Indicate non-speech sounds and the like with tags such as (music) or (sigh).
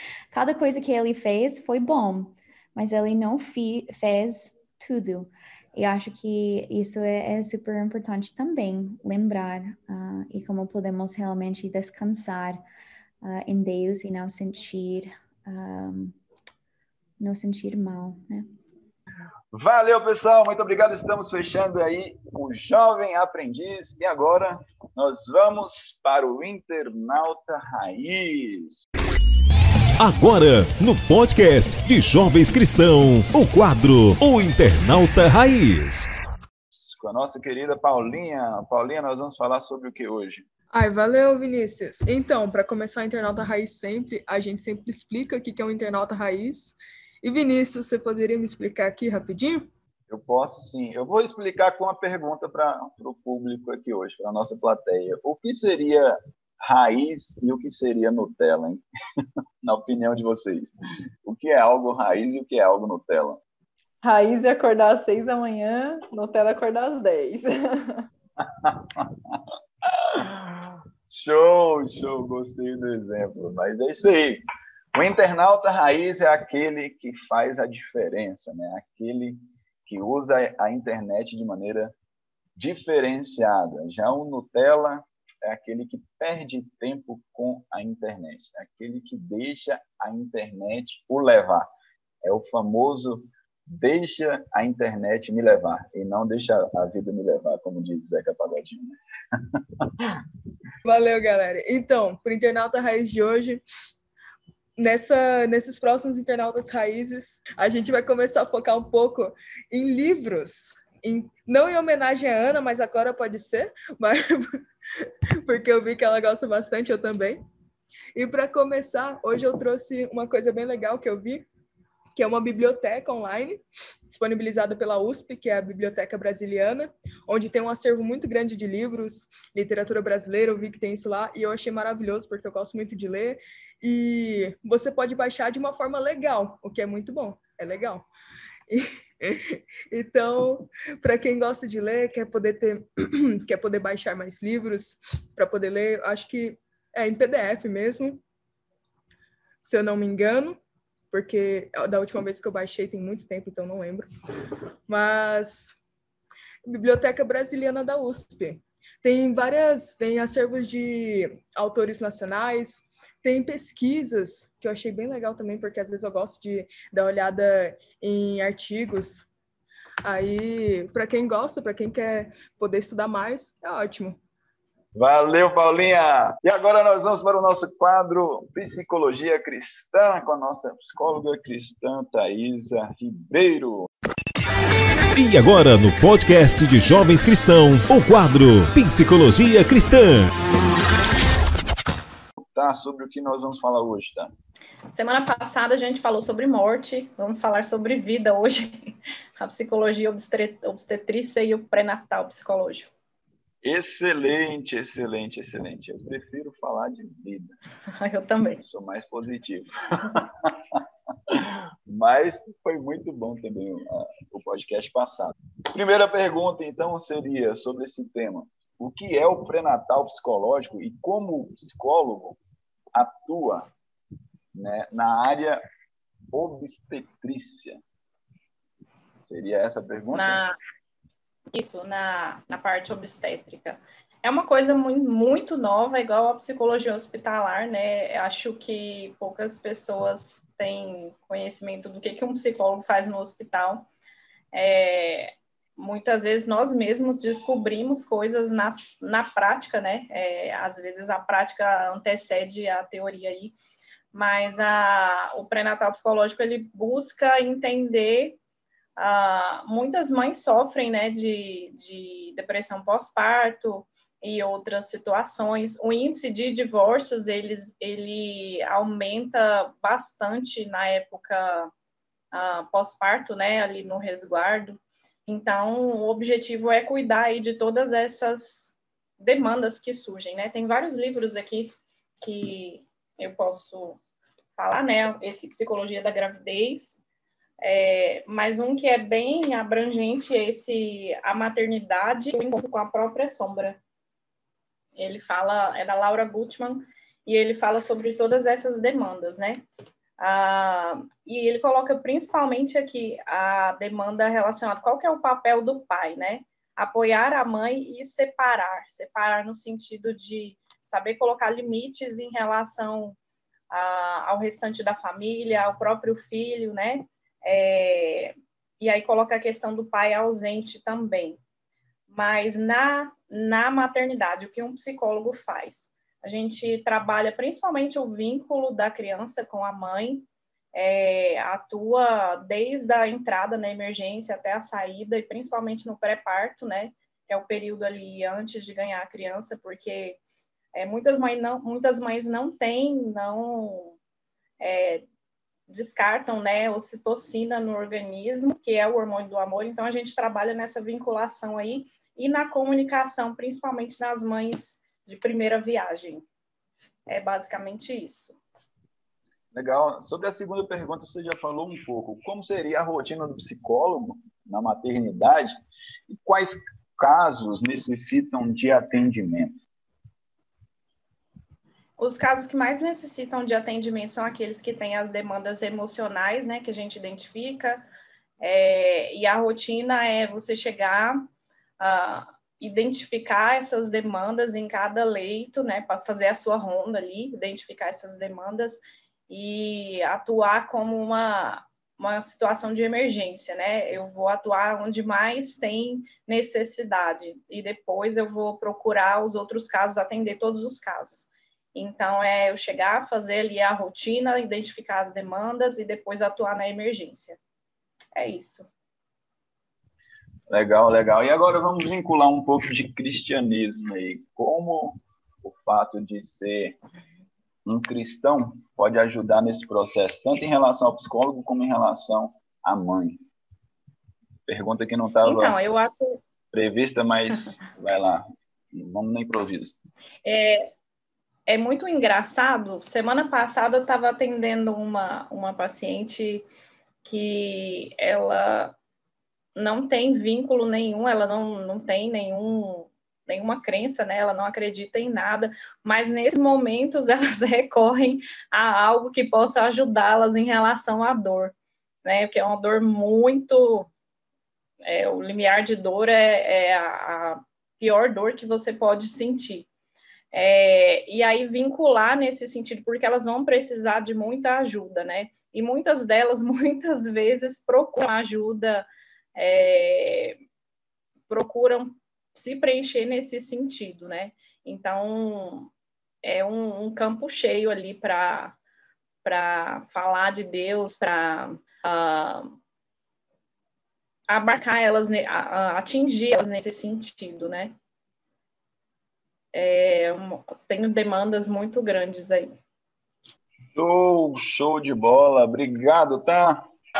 Cada coisa que ele fez foi bom, mas ele não fez tudo. E acho que isso é, é super importante também, lembrar uh, e como podemos realmente descansar uh, em Deus e não sentir, um, não sentir mal, né? Valeu, pessoal. Muito obrigado. Estamos fechando aí o Jovem Aprendiz. E agora nós vamos para o Internauta Raiz. Agora, no podcast de Jovens Cristãos, o quadro O Internauta Raiz. Com a nossa querida Paulinha. Paulinha, nós vamos falar sobre o que hoje? Ai, valeu, Vinícius. Então, para começar o Internauta Raiz sempre, a gente sempre explica o que é um Internauta Raiz e Vinícius, você poderia me explicar aqui rapidinho? Eu posso sim. Eu vou explicar com uma pergunta para o público aqui hoje, para a nossa plateia. O que seria raiz e o que seria Nutella, hein? (laughs) Na opinião de vocês. O que é algo raiz e o que é algo Nutella? Raiz é acordar às seis da manhã, Nutella é acordar às dez. (laughs) show, show, gostei do exemplo. Mas é isso aí. O internauta raiz é aquele que faz a diferença, né? Aquele que usa a internet de maneira diferenciada. Já o Nutella é aquele que perde tempo com a internet, é aquele que deixa a internet o levar. É o famoso deixa a internet me levar e não deixa a vida me levar, como diz Zeca Pagodinho. Né? (laughs) Valeu, galera. Então, para o Internauta Raiz de hoje, nessa, nesses próximos internautas raízes, a gente vai começar a focar um pouco em livros. Em, não em homenagem à Ana, mas agora pode ser, (laughs) mas, (laughs) porque eu vi que ela gosta bastante, eu também. E para começar, hoje eu trouxe uma coisa bem legal que eu vi, que é uma biblioteca online disponibilizada pela USP, que é a Biblioteca Brasiliana, onde tem um acervo muito grande de livros, literatura brasileira, eu vi que tem isso lá, e eu achei maravilhoso, porque eu gosto muito de ler, e você pode baixar de uma forma legal, o que é muito bom, é legal. E, (laughs) então, para quem gosta de ler, quer poder ter, (clears throat) quer poder baixar mais livros para poder ler, acho que é em PDF mesmo, se eu não me engano, porque da última vez que eu baixei tem muito tempo, então não lembro. Mas Biblioteca Brasiliana da USP. Tem várias, tem acervos de autores nacionais, tem pesquisas que eu achei bem legal também, porque às vezes eu gosto de dar uma olhada em artigos. Aí, para quem gosta, para quem quer poder estudar mais, é ótimo. Valeu, Paulinha! E agora nós vamos para o nosso quadro Psicologia Cristã com a nossa psicóloga cristã Thaisa Ribeiro. E agora no podcast de Jovens Cristãos, o quadro Psicologia Cristã tá? Sobre o que nós vamos falar hoje, tá? Semana passada a gente falou sobre morte, vamos falar sobre vida hoje, (laughs) a psicologia obstetrícia e o pré-natal psicológico. Excelente, excelente, excelente. Eu prefiro falar de vida. (laughs) Eu também. Eu sou mais positivo. (laughs) Mas foi muito bom também uh, o podcast passado. Primeira pergunta, então, seria sobre esse tema. O que é o pré-natal psicológico e como psicólogo atua né, na área obstetrícia? Seria essa a pergunta? Na, isso, na, na parte obstétrica. É uma coisa muito, muito nova, igual a psicologia hospitalar, né? Acho que poucas pessoas têm conhecimento do que, que um psicólogo faz no hospital. É, muitas vezes nós mesmos descobrimos coisas na, na prática, né? É, às vezes a prática antecede a teoria aí, mas a, o pré-natal psicológico ele busca entender. Uh, muitas mães sofrem né, de, de depressão pós-parto e outras situações. O índice de divórcios eles, ele aumenta bastante na época uh, pós-parto, né, ali no resguardo. Então, o objetivo é cuidar aí de todas essas demandas que surgem, né? Tem vários livros aqui que eu posso falar, né? Esse Psicologia da Gravidez, é, mas um que é bem abrangente é esse A Maternidade e o Encontro com a Própria Sombra. Ele fala, é da Laura Gutman, e ele fala sobre todas essas demandas, né? Ah, e ele coloca principalmente aqui a demanda relacionada, qual que é o papel do pai, né? Apoiar a mãe e separar, separar no sentido de saber colocar limites em relação a, ao restante da família, ao próprio filho, né? É, e aí coloca a questão do pai ausente também. Mas na, na maternidade, o que um psicólogo faz? A gente trabalha principalmente o vínculo da criança com a mãe, é, atua desde a entrada na emergência até a saída, e principalmente no pré-parto, né? Que é o período ali antes de ganhar a criança, porque é, muitas, mães não, muitas mães não têm, não é, descartam né, ocitocina no organismo, que é o hormônio do amor, então a gente trabalha nessa vinculação aí e na comunicação, principalmente nas mães de primeira viagem. É basicamente isso. Legal. Sobre a segunda pergunta, você já falou um pouco. Como seria a rotina do psicólogo na maternidade e quais casos necessitam de atendimento? Os casos que mais necessitam de atendimento são aqueles que têm as demandas emocionais, né, que a gente identifica. É, e a rotina é você chegar, uh, identificar essas demandas em cada leito, né, para fazer a sua ronda ali, identificar essas demandas e atuar como uma, uma situação de emergência, né? Eu vou atuar onde mais tem necessidade e depois eu vou procurar os outros casos, atender todos os casos. Então, é eu chegar, fazer ali a rotina, identificar as demandas e depois atuar na emergência. É isso. Legal, legal. E agora vamos vincular um pouco de cristianismo aí. Como o fato de ser um cristão pode ajudar nesse processo, tanto em relação ao psicólogo como em relação à mãe? Pergunta que não estava então, eu acho... prevista, mas vai lá. Vamos no improviso. É, é muito engraçado. Semana passada eu estava atendendo uma, uma paciente que ela não tem vínculo nenhum, ela não, não tem nenhum, nenhuma crença, né? ela não acredita em nada, mas nesses momentos (laughs) elas recorrem a algo que possa ajudá-las em relação à dor, né? Porque é uma dor muito. É, o limiar de dor é, é a, pior dor que você pode sentir. É, e aí vincular nesse sentido, porque elas vão precisar de muita ajuda, né? E muitas delas, (laughs) muitas vezes, procuram ajuda é, procuram se preencher nesse sentido, né? Então, é um, um campo cheio ali para falar de Deus, para uh, abarcar elas, atingir elas nesse sentido, né? É, tenho demandas muito grandes aí. Show, show de bola. Obrigado, tá?